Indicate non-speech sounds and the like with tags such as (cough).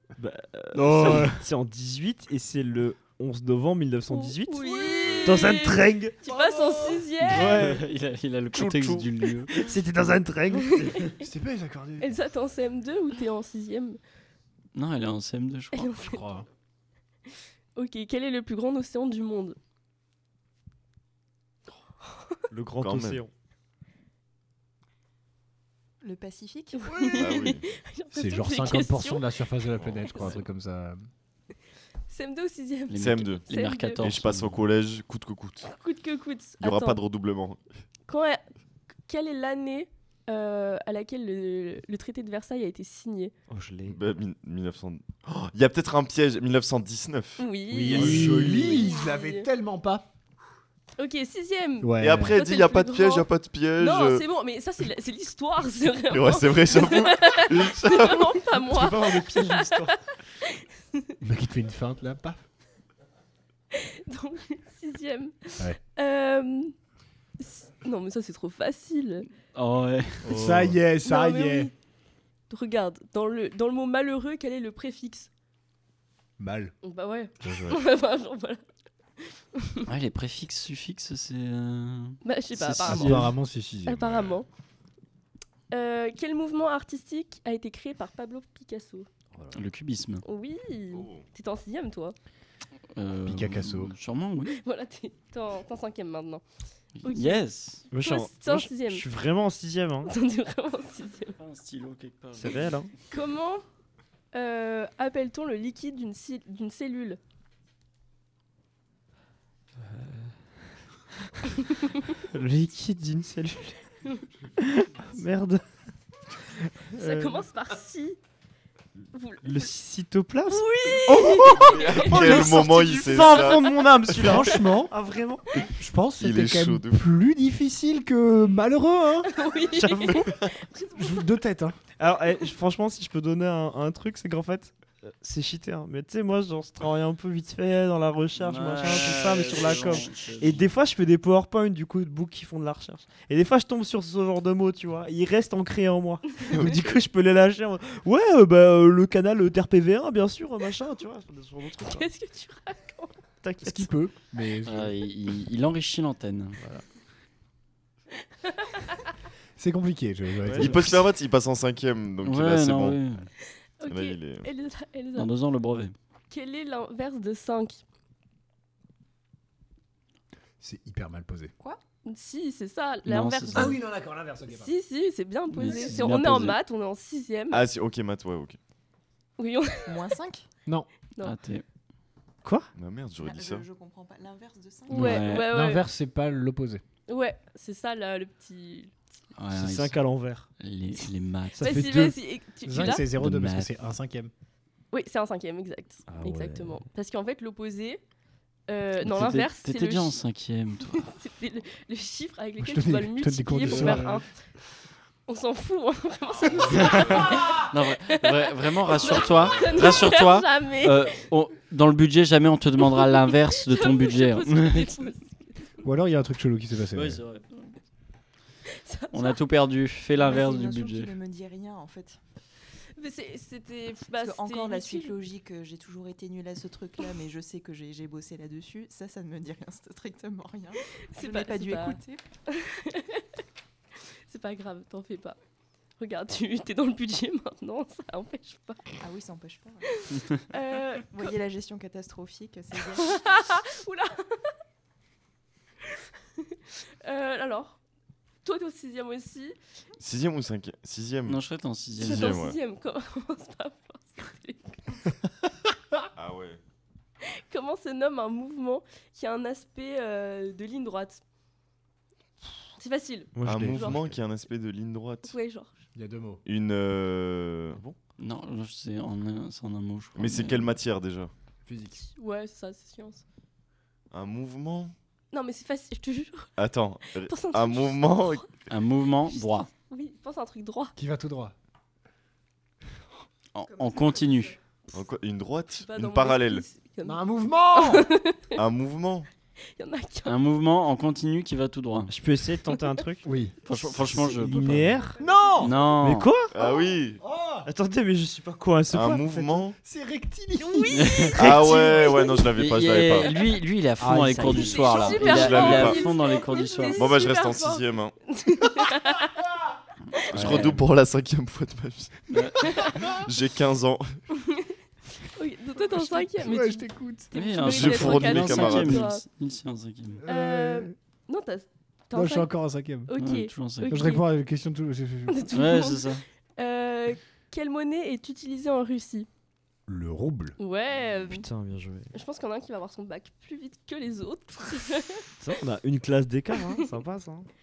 Oh, (laughs) C'est en 18 et c'est le 11 novembre 1918. Oui Dans un train. Tu passes en sixième il, a, il a le contexte du lieu. C'était dans un train. C'était pas les accordés. Elsa, t'es en CM2 ou t'es en sixième Non, elle est en CM2, je Elle crois. est en CM2. Ok, quel est le plus grand océan du monde (laughs) Le grand Quand même. océan. Le Pacifique (laughs) Bah oui. J'ai C'est l'impression genre que les 50% questions- de la surface de la planète, quoi, un truc comme ça. CM2 ou sixième Les CM2. merc- Les mercators. Et je passe au collège, coûte que coûte. Coûte que coûte. Il n'y aura Attends. pas de redoublement. Quand est- Quelle est l'année euh, à laquelle le, le traité de Versailles a été signé Oh, je l'ai. Bah, mi- 1900. Oh, Il y a peut-être un piège. 1919. Oui. joli, je l'avais tellement (laughs) pas. Ok, sixième. Ouais. Et Toi, après, il dit t'es il n'y a le pas de plus piège, il grand. n'y a pas de piège. Non, c'est bon, mais ça, c'est la- c'est (laughs) l'histoire, c'est Et vraiment, ouais, c'est vrai, j'avoue. c'est (laughs) vraiment pas Tu peux moi. pas avoir de piège dans (laughs) l'histoire. Le mec, il te fait une feinte là, paf. (laughs) Donc, sixième. Ouais. Euh, s- Non, mais ça, c'est trop facile. Oh, ouais. Ça y est, ça Non, y mais est. oui. Regarde, dans le, dans le mot malheureux, quel est le préfixe Mal. Bah ouais. Bien joué. (laughs) Enfin, genre, voilà. Ouais, les préfixes, suffixes, c'est. euh, Bah, je sais pas, C'est apparemment. sixième. Apparemment, c'est sixième. Apparemment. Euh, quel mouvement artistique a été créé par Pablo Picasso Le cubisme. Oui Oh. T'es en sixième, toi (laughs) Euh, Picasso. Sûrement, oui. Voilà, t'es t'es en t'es en cinquième maintenant. (laughs) Ok. Yes. Moi, je suis en- Toi, c'est en moi, je- sixième. Je suis vraiment en sixième. Hein. T'en es vraiment en sixième. Un stylo quelque part. C'est réel. Hein. Comment euh, appelle-t-on le liquide d'une ci- d'une cellule (laughs) Le liquide d'une cellule. (laughs) Merde. Ça Euh, commence par si. Vous- Le cytoplasme Oh À quel moment il s'est fin ça fond de mon âme, celui-là. Franchement, ah, vraiment je pense que Il c'était est quand chaud même de ouf. plus difficile que malheureux, hein. (laughs) Oui. J'avoue. Je vous le deux têtes, hein. Alors, eh, je- franchement, si je peux donner un, un truc, c'est qu'en fait, euh, c'est cheaté. hein. Mais tu sais, moi, genre, je travaille un peu vite fait dans la recherche, machin, tout ça, mais sur la com. Et des fois, je fais des PowerPoint du coup de books qui font de la recherche. Et des fois, je tombe sur ce genre de mots, tu vois. et Ils restent ancrés en (laughs) moi. Donc, du coup, je peux les lâcher. en mode, Ouais, euh, bah, euh, le canal euh, TRPV1, bien sûr, euh, machin, tu vois. ce genre de truc, quoi. Qu'est-ce que tu racontes Ce T'inquiète. qu'il peut, mais Ah, il, il- il enrichit l'antenne. c'est compliqué. Je... Ouais. Il peut se permettre, il passe en cinquième. bah, Donc là, ouais, c'est non, bon. ouais. Ok. Là, Ah, il est- Elsa, Elsa, Dans deux ans, le brevet. quel est l'inverse de 5 C'est hyper mal posé. Si, c'est ça, c'est l'inverse. ça. Ah oui, non, d'accord, l'inverse, ok. Si, si, c'est bien posé. c'est Si on bien est en posé. maths, on est en sixième. Ah, si, ok, Matt, ouais, ok. Oui, on- Moins 5 Non. Ah, t'es- Ah merde, j'aurais dit ça. je, je comprends pas. L'inverse de 5 ouais, ouais, ouais. L'inverse, c'est pas l'opposé. Ouais, c'est ça là, le petit. ouais, C'est ils- 5 à l'envers. les, les maths. Ça Vas-y, fait vas-y, deux. et- tu- tu Zinc, l'as c'est 0,2 parce que Math. c'est un cinquième. Oui, c'est un cinquième, exact. Ah ouais. Exactement. Parce qu'en fait, l'opposé. euh, non, T'étais- l'inverse, c'est T'étais le, bien en chi- cinquième, (laughs) toi. c'était le, le chiffre avec Moi, je lequel tu donne dois des- le je donne des cours multiplier de pour soir. faire un. On s'en fout, hein, (laughs) vraiment, ça nous Non, vra- vra- vraiment, (laughs) rassure-toi. ça nous Rassure-toi. sert jamais. Euh, on- dans le budget, jamais on te demandera l'inverse de (laughs) ton J'avoue, budget. je hein. pose des fausses- Ou alors, il y a un truc chelou qui s'est passé. ouais. ça- On a tout perdu. Fais l'inverse du budget. ne me dit rien en fait. (laughs) Mais c'est- c'était. bah, Parce que c'était encore la inutile. suite logique, euh, j'ai toujours été nulle à ce truc-là, mais je sais que j'ai j'ai bossé là-dessus. Ça, ça ne me dit rien, (laughs) strictement rien. C'est Je pas- n'ai pas c'est dû pas- écouter. C'est pas grave, t'en fais pas. Regarde, tu t'es dans le budget (laughs) maintenant, ça empêche pas. Ah oui, ça empêche pas. Euh, Vous voyez la gestion catastrophique, c'est bien. (laughs) euh, alors, toi t'es au sixième aussi. Sixième ou cinquième Sixième. Non, je serais en Toi sixième. (laughs) t'es Sixième, en ouais. sixième, commence pas à forcer. Ah ouais. Comment se nomme un mouvement qui a un aspect euh, de ligne droite C'est facile. Moi, je un l'ai. mouvement qui a un aspect de ligne droite. Ouais, genre. Il y a deux mots. Une. euh, Non, je sais, en un- c'est en un mot, je crois. Mais c'est quelle matière déjà Physique. Ouais, c'est ça, c'est science. Un mouvement Non, mais c'est facile, je te jure. Attends. r- Pense à un Un truc mouvement. droit. Un mouvement Juste- droit. Oui, pense à un truc droit. Qui va tout droit. En, en continu. en quoi- Une Je sais droite pas, dans Une mon parallèle esprit, c'est comme- un mouvement Un mouvement Il y en a qu'un. Un mouvement en continu qui va tout droit. Je peux essayer de tenter (laughs) un truc Oui. Franchement, franchement je. peux pas. Linéaire Non Non. Mais quoi Ah oui Oh Attendez, mais je suis pas quoi c'est quoi, Un en fait mouvement C'est rectiligne Ah ouais, ouais, non, je l'avais Mais pas, je il est- l'avais pas. Lui, lui, il est à fond Ah, dans les ça cours y est. du soir, là. Super Il est- il est à fort. fond dans les cours du soir. Bon, bah, je super reste en fort. sixième. hein. Je Ouais. redouble pour la cinquième fois de ma vie. J'ai 15 ans. Ok, donc toi, t'es en cinquième. mais Ouais, tu- je t'écoute. Oui, Tu un peux J'ai y être en fourni mes hein, quatre, en camarades. cinquième, cinquième, toi. il- il- c'est un cinquième. Euh, Non, t'as. t'es en Moi, je suis cinq- encore en cinquième. Ouais, Ok. toujours un (laughs) cinquième. Je Ok. réponds à la question de tout On (laughs) est tout le Ouais, monde. c'est ça. Euh, Quelle monnaie est utilisée en Russie Le rouble. euh, Ouais. Putain, bien joué. Je pense qu'il y en a un qui va avoir son bac plus vite que les autres. (laughs) Ça, on a une classe d'écart, hein. sympa ça.